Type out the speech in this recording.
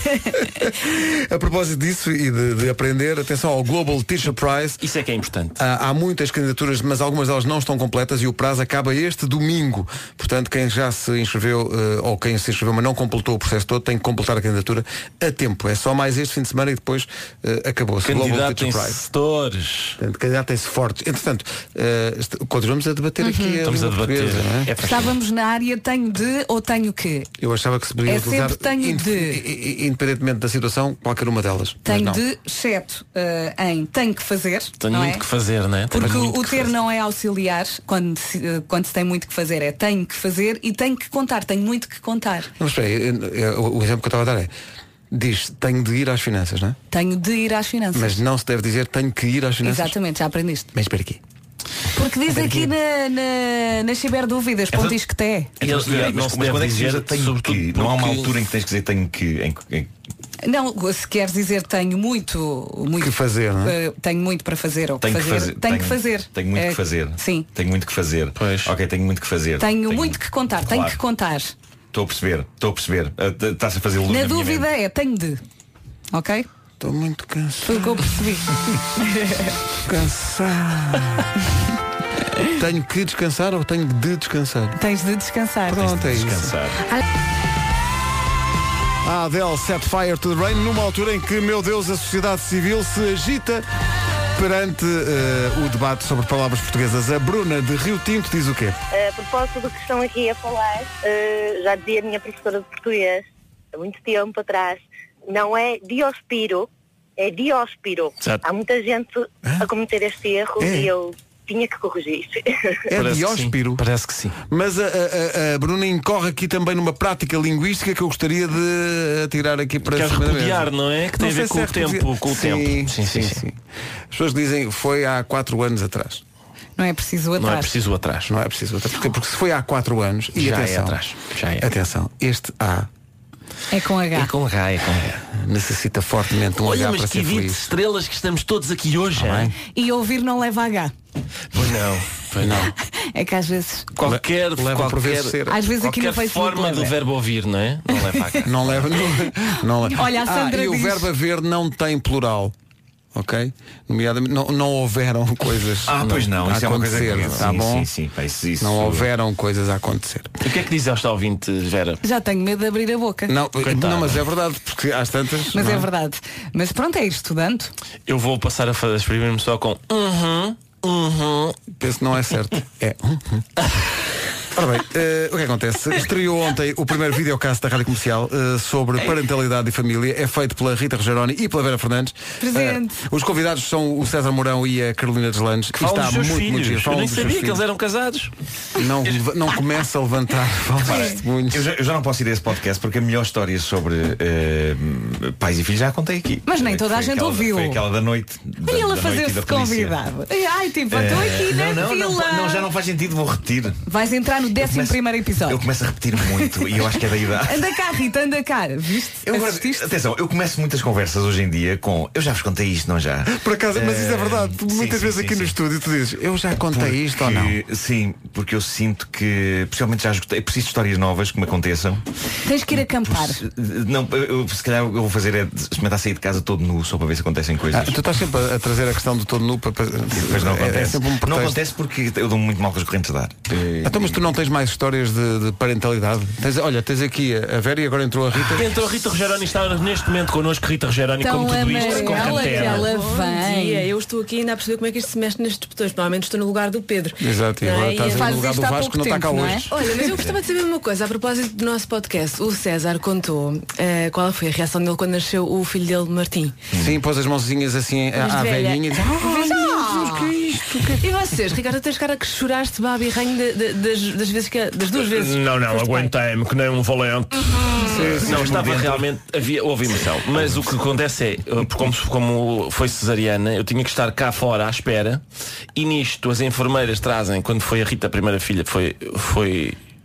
A propósito disso e de, de aprender, atenção ao Global Teacher Prize. Ah, Isso é que é importante. Há, há muitas candidaturas, mas algumas delas não estão completas e o prazo acaba este domingo. Portanto, quem já se inscreveu eh, ou quem se inscreveu mas não completou o processo todo tem que completar a candidatura a tempo. É só mais este fim de semana e depois eh, acabou-se. Global Teacher Candidatem-se Prize. setores. Portanto, candidatem-se fortes. Entretanto, eh, est- continuamos a Uhum. debater aqui a Estamos a língua debater. portuguesa, não é? É para Estávamos na área tenho de ou tenho que? Eu achava que se podia É utilizar, sempre tenho in- de. i- i- independentemente da situação, qualquer uma delas. Mas Tenho não. de, exceto eh, em tenho que fazer. Tenho não muito é? que fazer, né? Tenho Porque muito o que ter fazer. não é auxiliar quando se, eh, quando se tem muito que fazer, é tenho que fazer e tenho que contar, tenho muito que contar. Não, espera aí, eu- eu- o exemplo que eu estava a dar é diz tenho de ir às finanças, não é? Tenho de ir às finanças. Mas não se deve dizer tenho que ir às finanças. Exatamente, já aprendiste. Mas espera aqui. Porque diz aqui na, na, nas ciberdúvidas, É ponto diz que é. tem. E Mas, ele- e ele não Então, mas se mas deve quando é que se dizer, usa tenho sobretudo que? Não há uma porque- altura em que tens que dizer tenho que. Em, em- Não, se queres dizer tenho muito, muito Que fazer, não eh, tenho muito para fazer ou é? tenho que fazer. Tenho que fazer. Tenho muito Eh, que fazer. Sim. Tenho muito que fazer. Ok, tenho muito que fazer. Tenho, muito que contar, tenho Claro. que contar. Estou a perceber, estou a perceber. Ah, t- Estás a fazer luz Na minha dúvida mente. é tenho de. Ok? Estou muito cansado. Foi o que eu percebi. Cansado. tenho que descansar ou tenho de descansar? Tens de descansar. Pronto, é isso. Ah, Descansar. A Adele set fire to the rain numa altura em que, meu Deus, a sociedade civil se agita Perante eh, o debate sobre palavras portuguesas, a Bruna de Rio Tinto diz o quê? A propósito do que estão aqui a falar, eh, já dizia a minha professora de português, há muito tempo atrás, não é diospiro, é diospiro. Certo. Há muita gente a cometer este erro É. e eu tinha que corrigir. É Dióspiro. Parece que sim. Mas a, a- a- a Bruna incorre aqui também numa prática linguística que eu gostaria de tirar aqui para Quer cima da mesa. repudiar, não é? Que tem a sei ver se com o repudiar. tempo, com o sim, tempo. Sim, sim, sim. As pessoas dizem foi há quatro anos atrás. Não é preciso atrás. preciso atrás. Não é preciso atrás. Porque, porque se foi há quatro anos e Já é atenção. atrás. Já é. Atenção, este A É com H. com H, é com H. necessita fortemente de um Olha, olhar mas para que ser 20 feliz. é? estrelas que estamos todos aqui hoje. hein? E ouvir não leva H. Pois não, pois não. É que às vezes. Qualquer, leva por qualquer, vezes ser. Às vezes aqui no qualquer Facebook forma leva. do verbo ouvir, não é? Não leva a cá. Não leva. Não, não leva. Olha, a ah, Sandra e o diz- verbo haver não tem plural. Ok? Nomeadamente, não, não houveram coisas. Ah, pois não, a isso é uma coisa acontecer, que- tá sim, bom? sim, sim, pá, isso- isso- Não houveram coisas a acontecer. O que é que diz esta ouvinte, Vera? Já tenho medo de abrir a boca. Não, Coitada. não mas é verdade, porque às tantas. Mas não é verdade. Mas pronto, é estudante. Eu vou passar a fazer exprimir-me só com uhum, uhum. Penso que não é certo. É. Hum, hum. Ora bem, eh, o que acontece? Estreou ontem o primeiro videocast da Rádio Comercial eh, sobre parentalidade e família. É feito pela Rita Rogeroni e pela Vera Fernandes. Presente. Eh, os convidados são o César Mourão e a Carolina Deslandes. E Falam está dos seus muito, muito filhos. giro. Eu Falam nem dos sabia seus que eles filhos. eram casados. Não, leva- não começa a levantar falsos testemunhos. Eu já, eu já não posso ir a esse podcast porque a melhor história sobre eh, pais e filhos já a contei aqui. Eh, Mas nem toda Foi a gente aquela- ouviu. Foi aquela da noite. da- E ela da noite e da fazer-se polícia. convidado. Ai, tipo, estou Eh, aqui na não, não, não, fila. não, já não faz sentido, vou repetir. Vais entrar no 11 assim primeiro Eu episódio. começo a repetir muito e eu acho que é da idade. Anda cá, Rita, anda cá. Viste? Eu agora- Assististe? atenção, eu começo muitas conversas hoje em dia com eu já vos contei isto, não já? Por acaso, mas isso é verdade. Tu Eh, Sim, Muitas sim, vezes sim, aqui no sim. estúdio tu dizes, eu já contei isto ou não? Porque- Sim, porque eu sinto que, principalmente já esgotei, preciso de histórias novas que me aconteçam. Tens que ir acampar. Se- Não, eu- eu, se calhar o que eu vou fazer é de- experimentar sair de casa todo nu só para ver se acontecem coisas. Ah, tu estás sempre a, a trazer a questão do todo nu para. para- Mas não é- acontece. É, sempre um não pretexto. acontece porque eu dou muito mal com as correntes de ar. Eh, Então, mas tu não tens mais histórias de, de parentalidade? Tens- olha, tens aqui a a Vera e agora entrou a Rita. Entrou Então, Rita Rogeroni, está neste momento connosco Rita Rogeroni, Tão como tudo isto se amarela que concatena. é. ela Bom dia, vem. eu estou aqui ainda a perceber como é que isto se mexe nestes botões. Normalmente estou no lugar do Pedro. Exato, e Não é? agora estás E- aí no fazes lugar do isto há Vasco pouco que não está tempo, cá não hoje. Olha, mas eu gostava de saber uma coisa a propósito do nosso podcast. O César contou eh, qual foi a reação dele quando nasceu o filho dele, Martim. Sim, pôs as mãozinhas assim Mas à, à velha. velhinha e diz, "Ah, é E vocês, Ricardo, tens cara que choraste babi e ranho de- de- das, das vezes que, das duas vezes. Não, não, Foste pai. aguentei-me que nem um valente. Não, estava realmente. Havia, houve emoção. Mas o que acontece é, eh, como, como foi cesariana, eu tinha que estar cá fora à espera e nisto as enfermeiras trazem, quando foi a Rita, a primeira filha, foi. foi